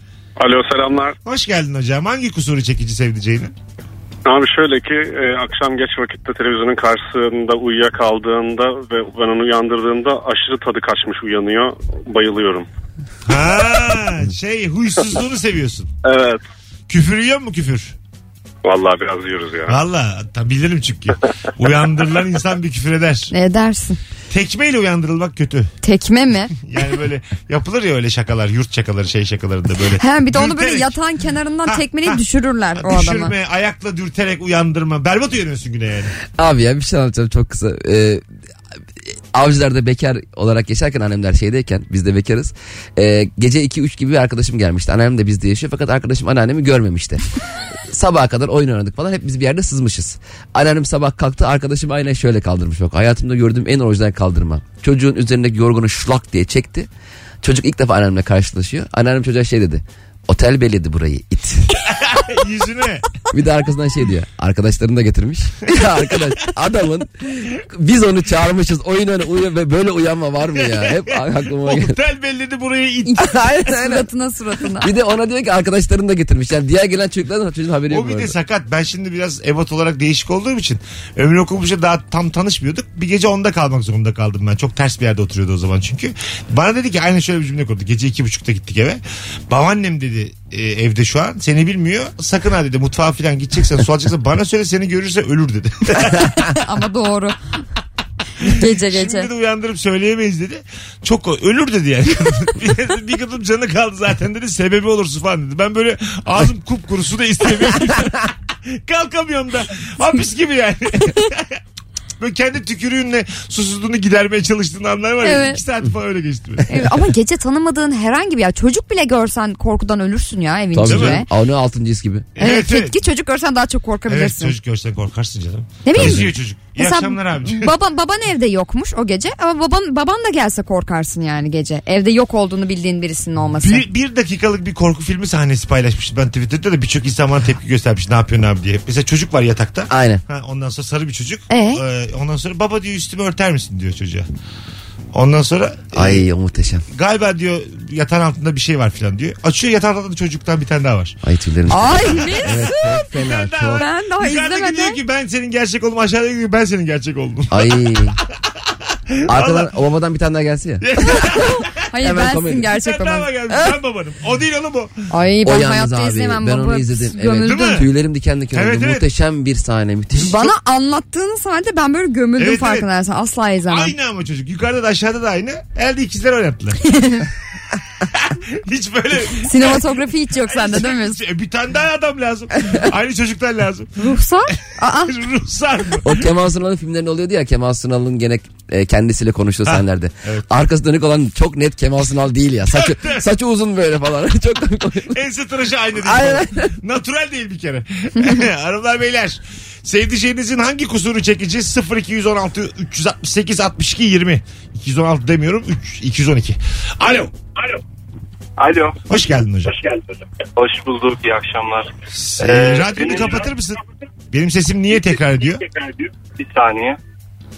Alo selamlar. Hoş geldin hocam. Hangi kusuru çekici sevdiceğini? Abi şöyle ki e, akşam geç vakitte televizyonun karşısında uyuyakaldığında ve ben onu uyandırdığımda aşırı tadı kaçmış uyanıyor. Bayılıyorum. Ha, şey huysuzluğunu seviyorsun. Evet. Küfür yiyor mu küfür? Vallahi biraz yiyoruz ya. Valla tabi bilirim çünkü. Uyandırılan insan bir küfür eder. Ne E, dersin? Tekmeyle uyandırılmak kötü. Tekme mi? Yani böyle yapılır ya öyle şakalar. Yurt şakaları şey şakalarında böyle. He bir de onu böyle Dürterek, yatağın kenarından Ha, ha. tekmeleyip düşürürler o Düşürme, adamı. ayakla dürterek uyandırma. Berbat uyanıyorsun güne yani. Abi ya bir şey anlatacağım çok kısa. Ee, avcılarda bekar olarak yaşarken annemler şeydeyken biz de bekarız. Ee, gece 2-3 gibi bir arkadaşım gelmişti. Annem de bizde yaşıyor fakat arkadaşım anneannemi görmemişti. Sabaha kadar oyun oynadık falan hep biz bir yerde sızmışız. Anneannem sabah kalktı arkadaşım aynen şöyle kaldırmış. Bak hayatımda gördüğüm en orijinal kaldırma. Çocuğun üzerindeki yorgunu şlak diye çekti. Çocuk ilk defa anneannemle karşılaşıyor. Anneannem çocuğa şey dedi. Otel belirdi burayı it. E, Yüzüne. Bir de arkasından şey diyor. Arkadaşlarını da getirmiş. Ya arkadaş adamın biz onu çağırmışız oyun oyna uyuyor ve böyle uyanma var mı ya? Hep aklıma geldi. Otel belledi burayı it. Aynen, aynen. suratına suratına. Bir de ona diyor ki arkadaşlarını da getirmiş. Yani diğer gelen çocukların da çocuğun haberi yok. O bir de orada. sakat. Ben şimdi biraz ebat olarak değişik olduğum için ömür okumuşa daha tam tanışmıyorduk. Bir gece onda kalmak zorunda kaldım ben. Çok ters bir yerde oturuyordu o zaman çünkü. Bana dedi ki aynı şöyle bir cümle kurdu. Gece iki buçukta gittik eve. Babaannem dedi "e, evde şu an seni bilmiyor. Sakın ha dedi mutfağa falan gideceksen su alacaksan bana söyle seni görürse ölür dedi. Ama doğru. gece Şimdi gece. de uyandırıp söyleyemeyiz dedi. Çok ko- ölür dedi yani. bir, bir kadın canı kaldı zaten dedi. Sebebi olursun falan dedi. Ben böyle ağzım kupkuru su da istemiyorum. Kalkamıyorum da. Hapis gibi yani. böyle kendi tükürüğünle susuzluğunu gidermeye çalıştığın anlar var ya. Evet. İki saat falan öyle geçti. Evet, Ama gece tanımadığın herhangi bir yer. Çocuk bile görsen korkudan ölürsün ya evin Tabii içinde. canım. Avni altıncı his gibi. Evet, evet. çocuk görsen daha çok korkabilirsin. Evet, çocuk görsen korkarsın canım. Ne Ne bileyim izliyor çocuk? İyi akşamlar abicim. Baba, baban evde yokmuş o gece ama baban, baban da gelse korkarsın yani gece. Evde yok olduğunu bildiğin birisinin olması. Bir, bir dakikalık bir korku filmi sahnesi paylaşmıştım ben Twitter'da da birçok insan bana tepki göstermiş ne yapıyorsun abi diye. Mesela çocuk var yatakta. Aynen. Ha, ondan sonra sarı bir çocuk. Ee? Ee, ondan sonra baba diyor üstümü örter misin diyor çocuğa. Ondan sonra e, Ay o muhteşem. galiba diyor yatağın altında bir şey var filan diyor. Açıyor yatağın altında çocuktan bir tane daha var. Ay tüylerim. Ay mis. Evet çok fena çok. Ben daha Yukarıdaki diyor izlemedim. ki ben senin gerçek oldum aşağıdaki diyor ben senin gerçek oldum. Ay. Arkadan o babadan bir tane daha gelse ya. Hayır Hemen bensin komedi. Sen gerçek olan. daha gelmiş ben babanım. O değil oğlum o. Ay O ben yalnız hayatta abi izleyemem. ben Baba onu izledim. gömüldüm. Evet. Değil mi? Tüylerim diken diken Evet, oldu. evet. Muhteşem bir sahne müthiş. Bana anlattığın sahnede ben böyle gömüldüm Evet, farkındaysan. Asla izlemem. Aynı ama çocuk. Yukarıda da aşağıda da aynı. Herhalde ikizler oynattılar. Hiç böyle Sinematografi hiç yok sende değil mi? bir tane daha adam lazım. aynı çocuklar lazım. Ruhsar? Aa, Ruhsar mı? O Kemal Sunal'ın filmlerinde oluyordu ya Kemal Sunal'ın gene e, kendisiyle konuştuğu sahnelerde. evet. Arkası dönük olan çok net Kemal Sunal değil ya. Saçı, saçı uzun böyle falan. çok komik oluyordu. Ense tıraşı aynı değil. Aynen. Natural değil bir kere. Hanımlar beyler. Sevdiceğinizin hangi kusuru çekici? 0216 368 62 20. 216 demiyorum. 3, 212. Alo. Alo. Alo. Hoş geldin hocam. geldin hocam. Hoş bulduk. iyi akşamlar. Ee, Ee, radyonu benim- kapatır mısın? Benim sesim niye tekrar ediyor? Bir saniye.